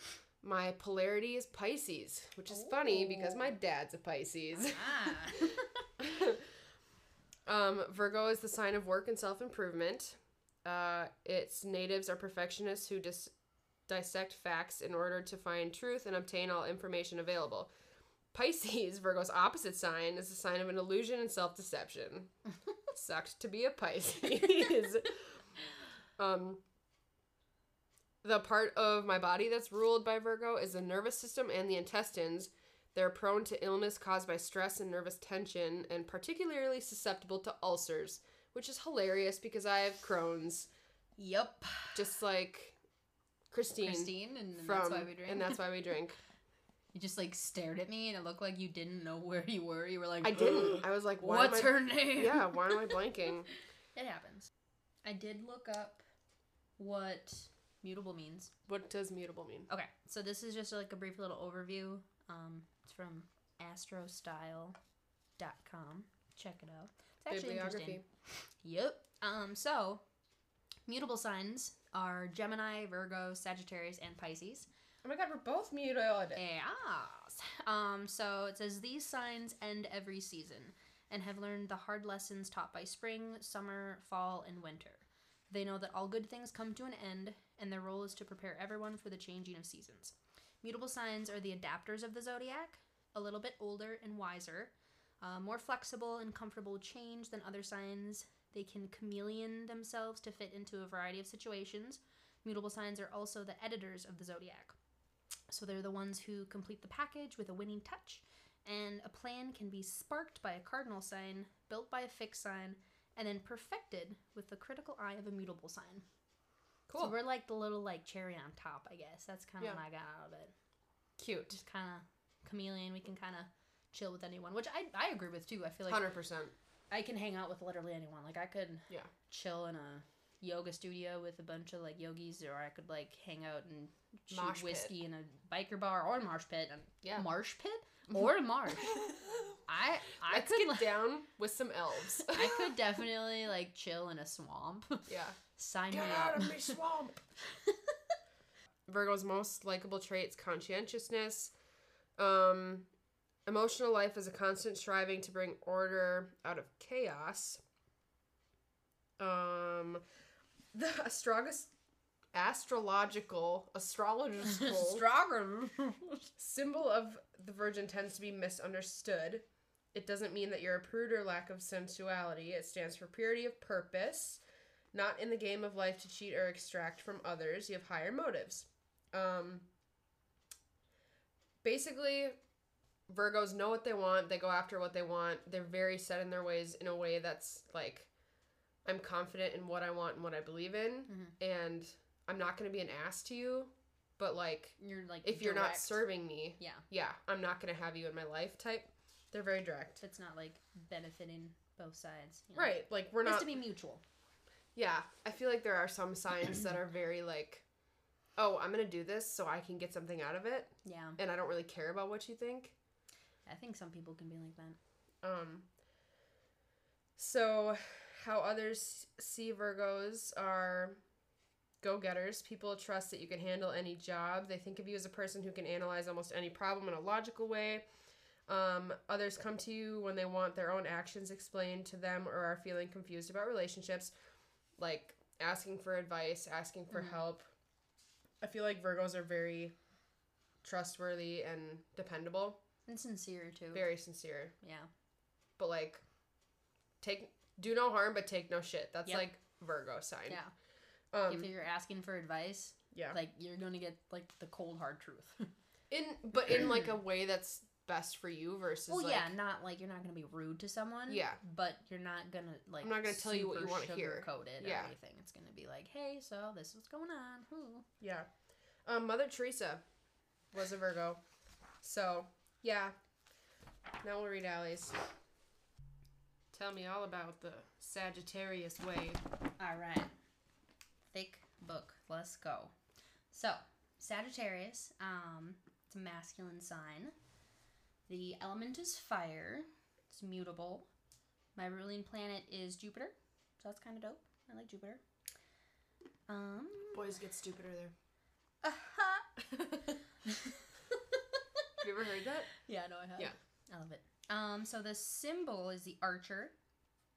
My polarity is Pisces, which is funny because my dad's a Pisces. Ah. Um, Virgo is the sign of work and self improvement. Uh, its natives are perfectionists who dis- dissect facts in order to find truth and obtain all information available. Pisces, Virgo's opposite sign, is the sign of an illusion and self deception. Sucked to be a Pisces. um, the part of my body that's ruled by Virgo is the nervous system and the intestines. They're prone to illness caused by stress and nervous tension, and particularly susceptible to ulcers, which is hilarious because I have Crohn's, yep. just like Christine, Christine, and then from, that's why we drink. and that's why we drink. you just like stared at me, and it looked like you didn't know where you were. You were like, I didn't. I was like, why What's am I, her name? Yeah, why am I blanking? It happens. I did look up what mutable means. What does mutable mean? Okay, so this is just like a brief little overview. Um, it's from astrostyle.com. Check it out. It's actually interesting. Bibliography. Yep. Um, so mutable signs are Gemini, Virgo, Sagittarius, and Pisces. Oh my god, we're both mutable. Yes. Um, so it says these signs end every season and have learned the hard lessons taught by spring, summer, fall, and winter. They know that all good things come to an end, and their role is to prepare everyone for the changing of seasons. Mutable signs are the adapters of the zodiac, a little bit older and wiser, uh, more flexible and comfortable with change than other signs. They can chameleon themselves to fit into a variety of situations. Mutable signs are also the editors of the zodiac. So they're the ones who complete the package with a winning touch, and a plan can be sparked by a cardinal sign, built by a fixed sign, and then perfected with the critical eye of a mutable sign. So Cool. we're like the little like cherry on top, I guess. That's kind of Yeah. what I got out of it. Cute. Just kind of chameleon. We can kind of chill with anyone, which I I agree with too. I feel like Hundred percent. I can hang out with literally anyone. Like I could Yeah. chill in a yoga studio with a bunch of like yogis, or I could like hang out and shoot Mosh pit. whiskey in a biker bar or marsh pit. Um, Yeah. Mm-hmm. marsh pit or a marsh. I I Let's could get like, down with some elves. I could definitely like chill in a swamp. yeah. Sign Get me out up. of me swamp. Virgo's most likable traits: conscientiousness, um, emotional life is a constant striving to bring order out of chaos. Um, the astrologist, astrological, astrological Stronger. symbol of the virgin tends to be misunderstood. It doesn't mean that you're a prude or lack of sensuality. It stands for purity of purpose, not in the game of life to cheat or extract from others. You have higher motives. Um, basically, Virgos know what they want. They go after what they want. They're very set in their ways in a way that's like, I'm confident in what I want and what I believe in, Mhm. and I'm not going to be an ass to you, but like, You're like if you're not direct. serving me, Yeah. yeah, I'm not gonna have you in my life type. They're very direct. If it's not like benefiting both sides. you know. Right. Like we're It has not to be mutual. Yeah. I feel like there are some signs that are very like, Oh, I'm gonna do this so I can get something out of it Yeah. and I don't really care about what you think. I think some people can be like that. Um so how others see Virgos are go getters. People trust that you can handle any job. They think of you as a person who can analyze almost any problem in a logical way. Um, others come to you when they want their own actions explained to them or are feeling confused about relationships, like asking for advice, asking for Mhm. help. I feel like Virgos are very trustworthy and dependable, And sincere too. very sincere, Yeah. but like take do no harm but take no shit. That's Yep. like Virgo sign. Yeah. Um, if you're asking for advice, yeah. like you're gonna get like the cold hard truth. In but in like a way that's best for you versus well, like yeah, not like you're not gonna be rude to someone. Yeah. But you're not gonna like. I'm not gonna tell you what you super wanna hear. sugarcoat it Yeah. or anything. It's gonna be like, hey, so this is what's going on. Who? Yeah. Um, Mother Teresa was a Virgo. So, yeah. Now we'll read Allie's. Tell me all about the Sagittarius way. All right. Thick book. Let's go. So, Sagittarius, um, it's a masculine sign. The element is fire. It's mutable. My ruling planet is Jupiter. So that's kind of dope. I like Jupiter. Um, Boys get stupider there. uh-huh. Have you ever heard that? Yeah, no, I have. Yeah. I love it. Um, so the symbol is the archer,